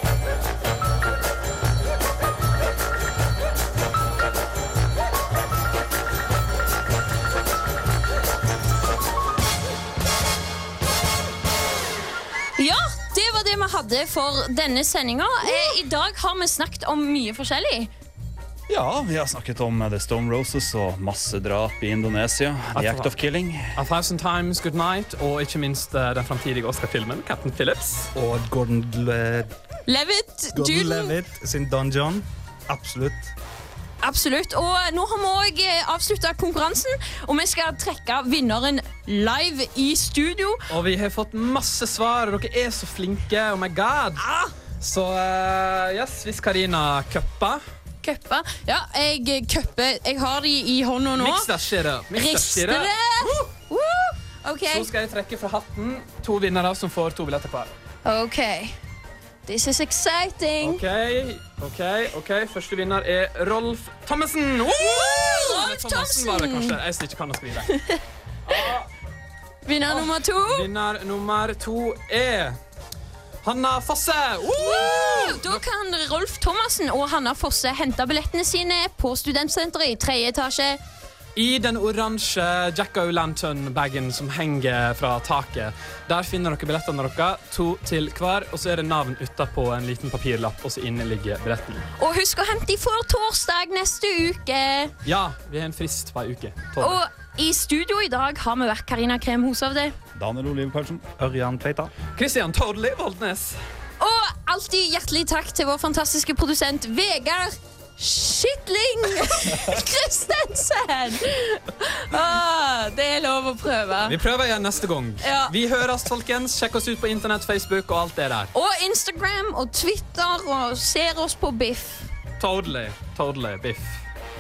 For denne sendinga. Eh, I dag har vi snakket om mye forskjellig. Ja, vi har snakket om The Stone Roses og massedrap i Indonesia. The Act of Killing. A Thousand Times Good Night, og ikke minst eh, den framtidige Oscar-filmen, Captain Phillips. Og Gordon, Le Levitt, Gordon Levitt sin Don John. Absolutt. Absolutt. Og nå har vi òg avslutta konkurransen, og vi skal trekke vinneren live i studio. Og vi har fått masse svar, og dere er så flinke. Oh my god. Så uh, yes, hvis Karina cupper Køppa. Ja, jeg køpper. Jeg har de i hånda nå. Rister det! Uh. Uh. Okay. Så skal jeg trekke fra hatten to vinnere som får to billetter hver. OK. This is exciting. OK, OK, ok. Første vinner er Rolf Thommessen. Oh! Rolf Thommessen var det kanskje. Jeg som ikke kan å skrive. Vinner nummer to. Vinner nummer to er Hanna Fosse. Woo! Woo! Da kan Rolf Thomassen og Hanna Fosse hente billettene sine på Studentsenteret i tredje etasje. I den oransje Jack O'-lantern-bagen som henger fra taket. Der finner dere billettene deres, to til hver. Og så er det navn utapå en liten papirlapp, og så inne ligger billetten. Og husk å hente de for torsdag neste uke. Ja, vi har en frist på ei uke. Tolv. Og i studio i dag har vi vært Karina Krem Hushovde. Daniel Olive Karlsen. Ørjan Tveita. Christian Tordli Voldnes. Og alltid hjertelig takk til vår fantastiske produsent Vegard Skitling Kristensen. Ah, det er lov å prøve. Vi prøver igjen neste gang. Ja. Vi høres, folkens. Sjekk oss ut på internett, Facebook og alt det der. Og Instagram og Twitter og ser oss på Biff. Totally. Totally. Biff.